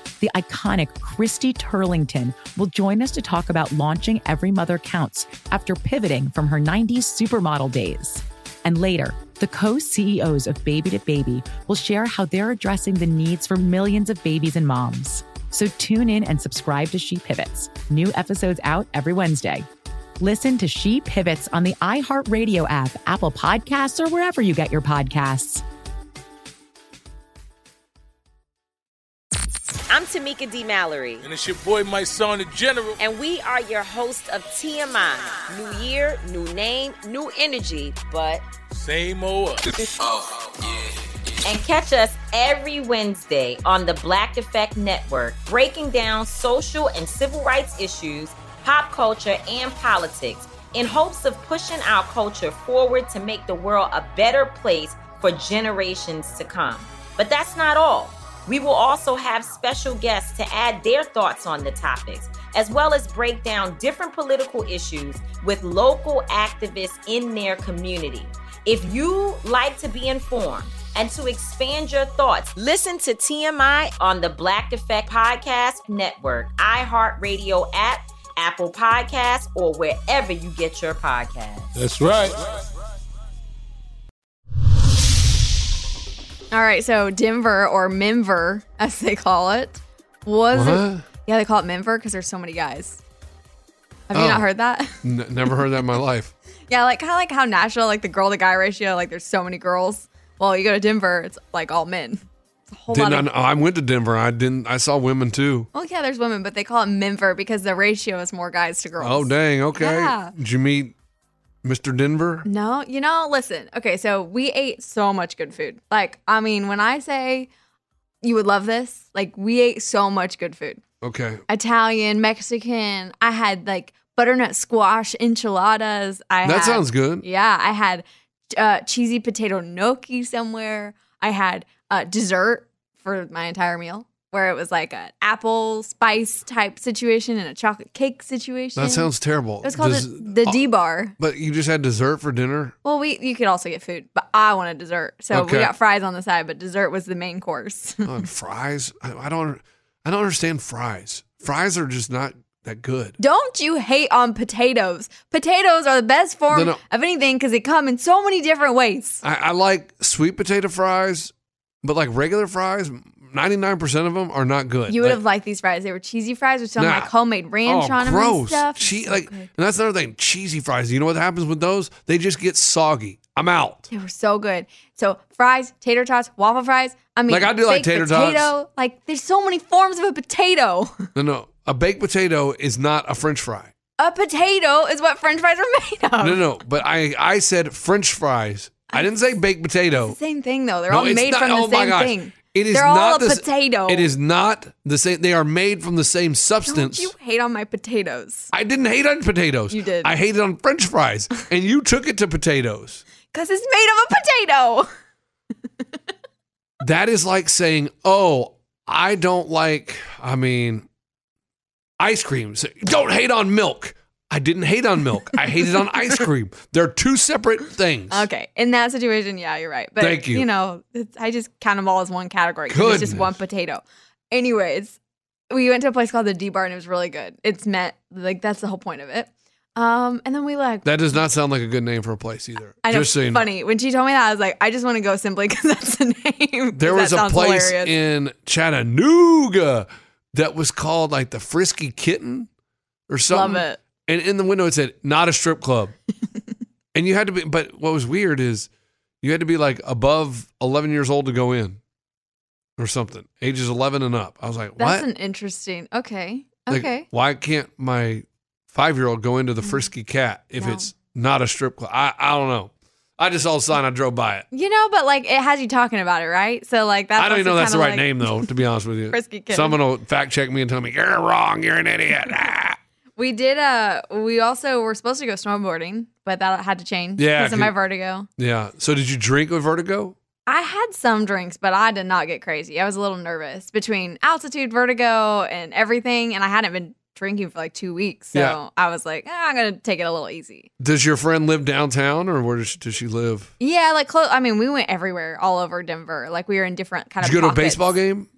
The iconic Christy Turlington will join us to talk about launching Every Mother Counts after pivoting from her 90s supermodel days. And later, the co CEOs of Baby to Baby will share how they're addressing the needs for millions of babies and moms. So tune in and subscribe to She Pivots, new episodes out every Wednesday. Listen to She Pivots on the iHeartRadio app, Apple Podcasts, or wherever you get your podcasts. I'm Tamika D. Mallory. And it's your boy, my son, the general. And we are your host of TMI. New year, new name, new energy, but. Same old us. oh, yeah. And catch us every Wednesday on the Black Effect Network, breaking down social and civil rights issues, pop culture, and politics in hopes of pushing our culture forward to make the world a better place for generations to come. But that's not all. We will also have special guests to add their thoughts on the topics, as well as break down different political issues with local activists in their community. If you like to be informed and to expand your thoughts, listen to TMI on the Black Effect Podcast Network, iHeartRadio app, Apple Podcasts, or wherever you get your podcasts. That's right. All right, so Denver or Minver, as they call it, was What? yeah they call it Minver because there's so many guys. Have you Oh. not heard that? N- never heard that in my life. yeah, like kind of like how Nashville, like the girl to guy ratio, like there's so many girls. Well, you go to Denver, it's like all men. It's a whole Didn't lot I, of. I went to Denver. I didn't. I saw women too. Well, yeah, there's women, but they call it Minver because the ratio is more guys to girls. Oh dang. Okay. Yeah. Did you meet Mr. Denver? No, you know, listen. Okay, so we ate so much good food. Like, I mean, when I say you would love this, like we ate so much good food. Okay. Italian, Mexican. I had like butternut squash enchiladas. I That had- sounds good. Yeah, I had uh, cheesy potato gnocchi somewhere. I had uh, dessert for my entire meal, where it was like an apple spice type situation and a chocolate cake situation. That sounds terrible. It was called Does- the, the D bar. But you just had dessert for dinner. Well, we you could also get food, but I wanted dessert, so Okay. we got fries on the side. But dessert was the main course. Oh, and fries. I, I don't. I don't understand fries. Fries are just not that good. Don't you hate on potatoes? Potatoes are the best form No, no. of anything because they come in so many different ways. I, I like sweet potato fries, but like regular fries, ninety nine percent of them are not good. You would Like- have liked these fries. They were cheesy fries with some Nah. like homemade ranch oh, on them gross. and stuff. Che- like, and that's another thing. Cheesy fries. You know what happens with those? They just get soggy. I'm out. They were so good. So fries, tater tots, waffle fries. I mean, Like, I do like baked tater tots. potato. Like there's so many forms of a potato. No, no. A baked potato is not a French fry. A potato is what French fries are made of. No, no. But I, I said French fries. I didn't say baked potato. Same thing though. They're No, all it's made not- from the oh my same gosh. thing. It is They're not all a the s- potato. It is not the same. They are made from the same Don't substance. you hate on my potatoes? I didn't hate on potatoes. You did. I hated on French fries, and you took it to potatoes. Because it's made of a potato. That is like saying, "Oh, I don't like." I mean, ice cream. So, Don't hate on milk. I didn't hate on milk. I hated on ice cream. They're two separate things. Okay, in that situation, yeah, you're right. But Thank you. You know, it's, I just count them all as one category. 'cause It's just Goodness. one potato. Anyways, we went to a place called the D Bar, and it was really good. It's meant like that's the whole point of it. Um, and then we like That does not sound like a good name for a place either. I know. Just saying. funny. When she told me that, I was like, I just want to go simply because that's the name. There 'Cause was that a sounds place hilarious. in Chattanooga that was called like the Frisky Kitten or something. Love it. And in the window it said not a strip club. and you had to be but what was weird is you had to be like above 11 years old to go in or something. Ages 11 and up. I was like, That's "What?" an interesting. Okay. Like, Okay. Mm. why can't my 5-year-old go into the Frisky Cat if it's not a strip club? I I don't know. I just saw a sign I drove by it. you know, but like it has you talking about it, right? So like that's I don't even know also that's the kinda right like- name though, to be honest with you. Frisky Kitten. Someone will fact check me and tell me you're wrong. You're an idiot. We did. Uh, we also were supposed to go snowboarding, but that had to change. Yeah, because of my 'cause- vertigo. yeah. So did you drink with vertigo? I had some drinks, but I did not get crazy. I was a little nervous between altitude, vertigo, and everything, and I hadn't been drinking for like two weeks, so Yeah. I was like, "Ah, I'm gonna take it a little easy. Does your friend live downtown or where does she, does she live? Yeah, like close. I mean, we went everywhere, all over Denver. Like we were in different kind Did of. you go to a pockets. baseball game?